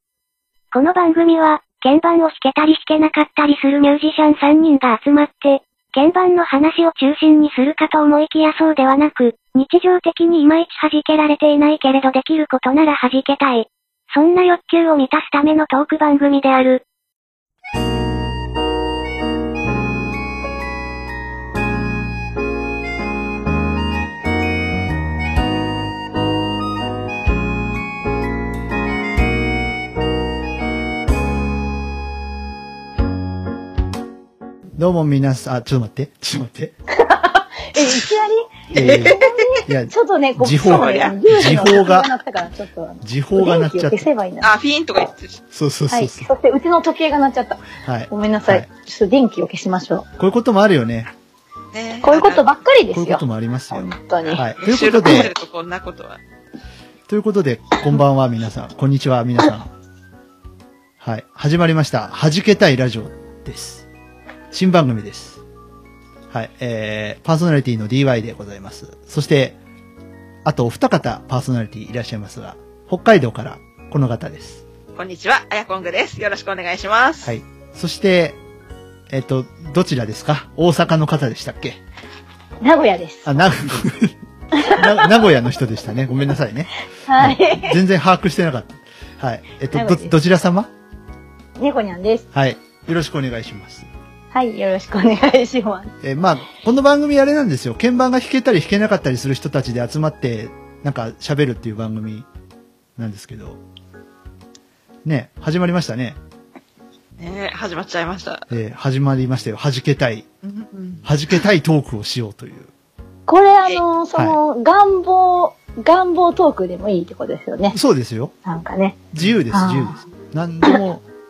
この番組は、鍵盤を弾けたり弾けなかったりするミュージシャン3人が集まって、鍵盤の話を中心にするかと思いきやそうではなく、日常的にいまいち弾けられていないけれどできることなら弾けたい。そんな欲求を満たすためのトーク番組である。どうもみなさん、あ、ちょっと待って、ちょっと待って。え、いきなり えー、いや、ちょっとね、こう、時報そうね時報が有利な時報鳴ったから、ちょっとあの、時報が鳴っちゃっ電気を消せた。ばいいんだ。あ、フィーンとか言ってた。そうそうはそうい。そう。そして、うちの時計が鳴っちゃった。はい。ごめんなさい。はいちょっと電気を消しましょこういうこともあるよね。ねう。こういうことばっかりでこういうすこよと。もありますよ。本当に。はい。という収こと録してでる、とこんなことは。ということで、こんばんは皆さん。こんにちは皆さん。はい。始まりました。弾けたいラジオです。新番組です。はい。えー、パーソナリティの DY でございます。そして、あとお二方パーソナリティいらっしゃいますが、北海道からこの方です。こんにちは、あやこんぐです。よろしくお願いします。はい。そして、えっと、どちらですか大阪の方でしたっけ名古屋です。 あ、な、な名古屋の人でしたね。ごめんなさいね。はい。全然把握してなかった。はい。えっと、名ど、古屋ですどちら様猫ニャンです。はい。よろしくお願いします。はい。よろしくお願いします。えーまあ、この番組あれなんですよ。鍵盤が弾けたり弾けなかったりする人たちで集まって、なんか喋るっていう番組なんですけど。ね、始まりましたね。ねえ始まっちゃいました。えー始まりましたよ。弾けたい。弾けたいトークをしようという。これ、あの、その、願望、願望トークでもいいってことですよね。そうですよ。なんかね。自由です、あー自由です。なんでも、